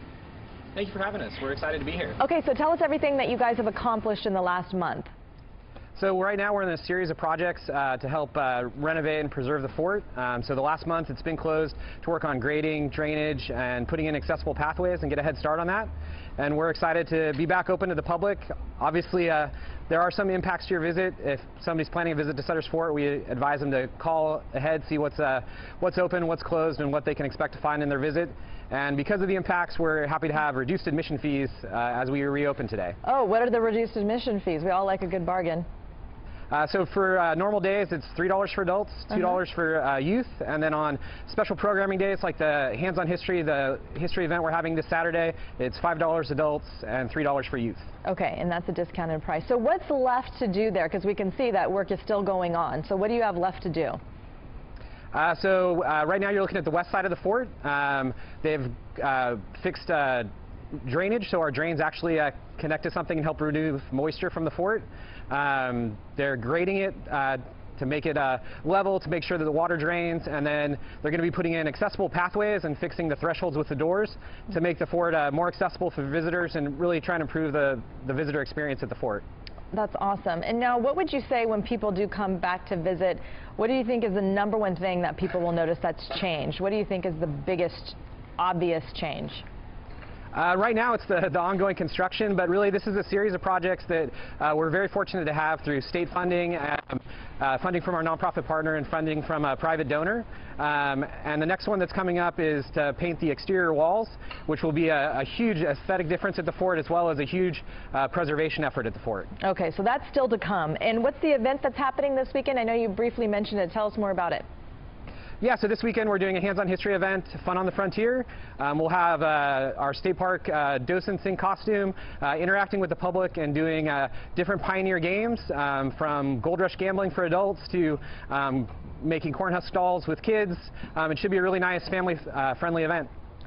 Thank you for having us. We're excited to be here. Okay, so tell us everything that you guys have accomplished in the last month. So right now we're in a series of projects uh, to help uh, renovate and preserve the fort. Um, so the last month it's been closed to work on grading, drainage, and putting in accessible pathways and get a head start on that. And we're excited to be back open to the public. Obviously, uh, there are some impacts to your visit. If somebody's planning a visit to Sutter's Fort, we advise them to call ahead, see what's, uh, what's open, what's closed, and what they can expect to find in their visit. And because of the impacts, we're happy to have reduced admission fees uh, as we reopen today. Oh, what are the reduced admission fees? We all like a good bargain. Uh, so for uh, normal days, it's $3 for adults, $2 uh -huh. for uh, youth, and then on special programming days like the Hands-on History, the history event we're having this Saturday, it's $5 adults and $3 for youth. Okay, and that's a discounted price. So what's left to do there? Because we can see that work is still going on. So what do you have left to do? Uh, so uh, right now you're looking at the west side of the fort. Um, they've uh, fixed uh, drainage, so our drains actually uh, connect to something and help remove moisture from the fort. Um, they're grading it uh, to make it uh, level, to make sure that the water drains, and then they're going to be putting in accessible pathways and fixing the thresholds with the doors to make the fort uh, more accessible for visitors and really trying to improve the, the visitor experience at the fort. That's awesome. And now, what would you say when people do come back to visit? What do you think is the number one thing that people will notice that's changed? What do you think is the biggest obvious change? Uh, right now it's the, the ongoing construction, but really this is a series of projects that uh, we're very fortunate to have through state funding, um, uh, funding from our nonprofit partner and funding from a private donor. Um, and the next one that's coming up is to paint the exterior walls, which will be a, a huge aesthetic difference at the fort as well as a huge uh, preservation effort at the fort. Okay, so that's still to come. And what's the event that's happening this weekend? I know you briefly mentioned it. Tell us more about it. Yeah, so this weekend we're doing a hands-on history event, Fun on the Frontier. Um, we'll have uh, our state park uh, docents in costume uh, interacting with the public and doing uh, different pioneer games um, from gold rush gambling for adults to um, making cornhusk stalls with kids. Um, it should be a really nice family-friendly uh, event.